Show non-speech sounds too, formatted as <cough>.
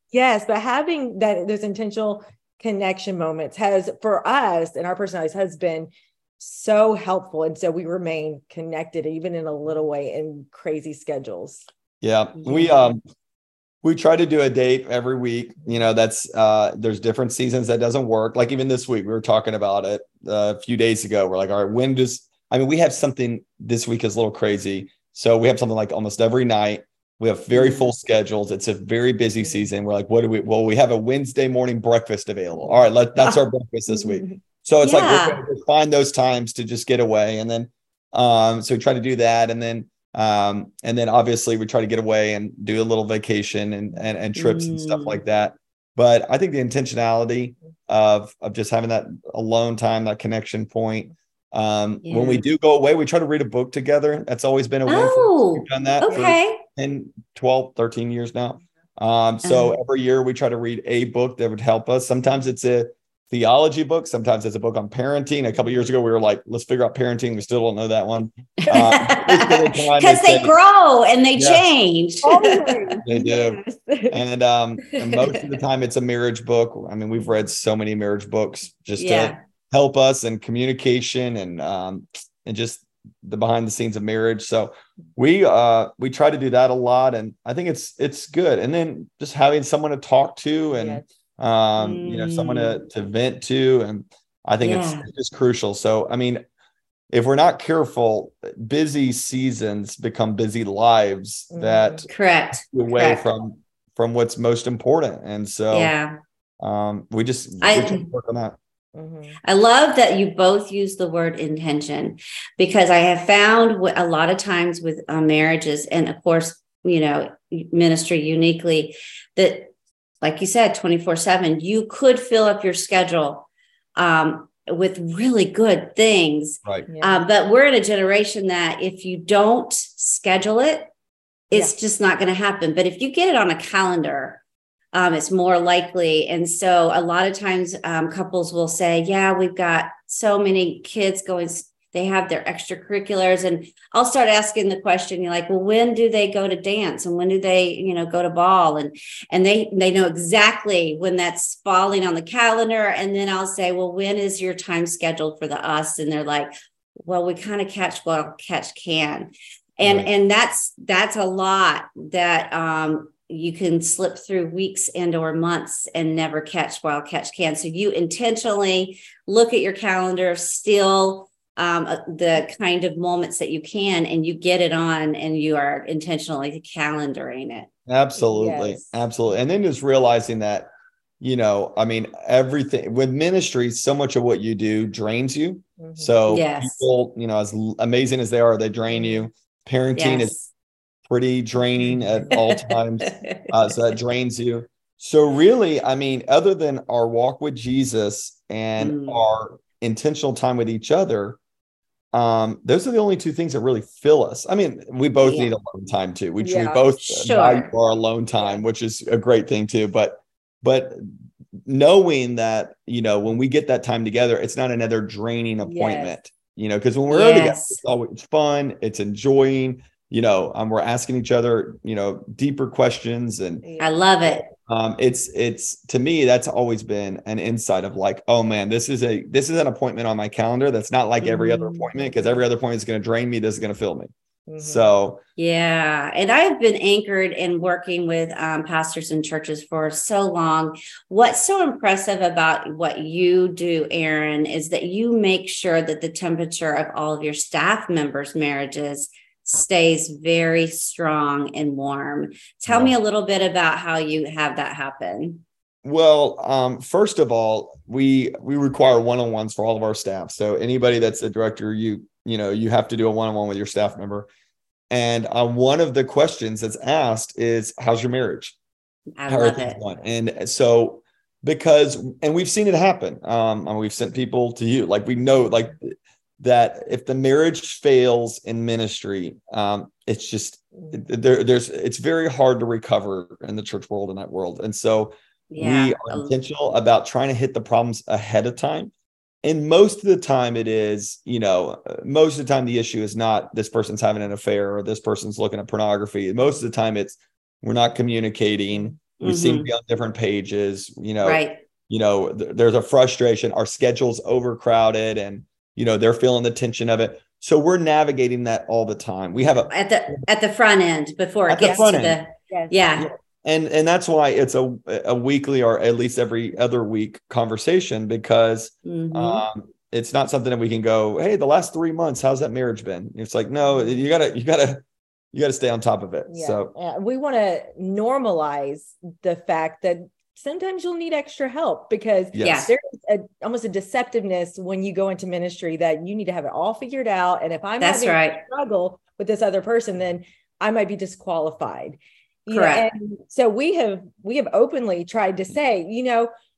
Yes. But having that, those intentional connection moments has, for us and our personalities, has been so helpful. And so we remain connected, even in a little way, in crazy schedules. Yeah. We, um, we try to do a date every week you know that's uh there's different seasons that doesn't work like even this week we were talking about it uh, a few days ago we're like all right when does I mean, we have something this week is a little crazy. So we have something like almost every night. We have very mm-hmm. full schedules. It's a very busy mm-hmm. season. We're like, what do we? Well, we have a Wednesday morning breakfast available. All right, let, that's our breakfast this week. So it's yeah. like we're find those times to just get away, and then um, so we try to do that, and then um, and then obviously we try to get away and do a little vacation and and, and trips mm. and stuff like mm. that. But I think the intentionality of of just having that alone time, that connection point, um, yeah. When we do go away, we try to read a book together. That's always been a win. Oh, We've done that okay. for 10, 12, 13 years now. Um, so uh-huh. every year we try to read a book that would help us. Sometimes it's a theology book. Sometimes it's a book on parenting. A couple years ago, we were like, let's figure out parenting. We still don't know that one. <laughs> Because uh, they say, grow and they change. <laughs> they do. And, um, and most of the <laughs> time, it's a marriage book. I mean, we've read so many marriage books just yeah. to help us in communication and um, and just the behind the scenes of marriage. So we uh we try to do that a lot and I think it's it's good. And then just having someone to talk to and yes. um mm. you know someone to mm. to vent to and I think yeah. it's just crucial. So I mean if we're not careful, busy seasons become busy lives mm. that correct away correct. from from what's most important. And so yeah, um, we just, I, we just work on that. Mm-hmm. I love that you both use the word intention because I have found a lot of times with uh, marriages, and of course, you know, ministry uniquely, that, like you said, 24 7, you could fill up your schedule um, with really good things. Right. Uh, but we're in a generation that if you don't schedule it, it's yeah. just not going to happen. But if you get it on a calendar, um, it's more likely. And so a lot of times um, couples will say, yeah, we've got so many kids going, they have their extracurriculars. And I'll start asking the question, you're like, well, when do they go to dance? And when do they, you know, go to ball? And and they they know exactly when that's falling on the calendar. And then I'll say, well, when is your time scheduled for the us? And they're like, well, we kind of catch well, catch can. And and that's that's a lot that um you can slip through weeks and or months and never catch while catch can so you intentionally look at your calendar still um, uh, the kind of moments that you can and you get it on and you are intentionally calendaring it absolutely yes. absolutely and then just realizing that you know i mean everything with ministry so much of what you do drains you mm-hmm. so yes. people you know as amazing as they are they drain you parenting yes. is pretty draining at all times. Uh, so that drains you. So, really, I mean, other than our walk with Jesus and mm. our intentional time with each other, um, those are the only two things that really fill us. I mean, we both Yeah. need alone time too. We, we both Sure. value our alone time, which is a great thing too. But but knowing that you know when we get that time together, it's not another draining appointment. You know, because when we're together, it's always fun. It's enjoying. You know, um, we're asking each other, you know, deeper questions, and I love it. um, it's it's to me that's always been an insight of like, oh man, this is a this is an appointment on my calendar that's not like every other Mhm. appointment because every other appointment is going to drain me. This is going to fill me. Mhm. So Yeah. And I have been anchored in working with um, pastors and churches for so long. What's so impressive about what you do, Aaron, is that you make sure that the temperature of all of your staff members' marriages stays very strong and warm. Tell me a little bit about how you have that happen. Well, um, first of all, we we require one-on-ones for all of our staff. So anybody that's a director, you you know, you have to do a one-on-one with your staff member. And um, one of the questions that's asked is, "How's your marriage? I How love it. going?" And so, because and we've seen it happen. Um, and we've sent people to you, like we know, like that if the marriage fails in ministry, um, it's just there. There's it's very hard to recover in the church world in that world. And so Yeah. we are intentional about trying to hit the problems ahead of time and most of the time it is you know most of the time the issue is not this person's having an affair or this person's looking at pornography most of the time it's we're not communicating we seem to be on different pages you know Mm-hmm. right. you know th- there's a frustration our schedule's overcrowded and you know they're feeling the tension of it so we're navigating that all the time we have a At the at the front end before it At the gets front to end. the Yes. yeah. and and that's why it's a a weekly or at least every other week conversation because Mhm. um it's not something that we can go hey the last three months how's that marriage been it's like no you gotta you gotta you gotta stay on top of it Yeah. so Yeah. we want to normalize the fact that sometimes you'll need extra help because yes there's a, almost a deceptiveness when you go into ministry that you need to have it all figured out. And if I'm That's having a right. struggle with this other person, then I might be disqualified. You know, Correct. and so we have we have openly tried to say, you know,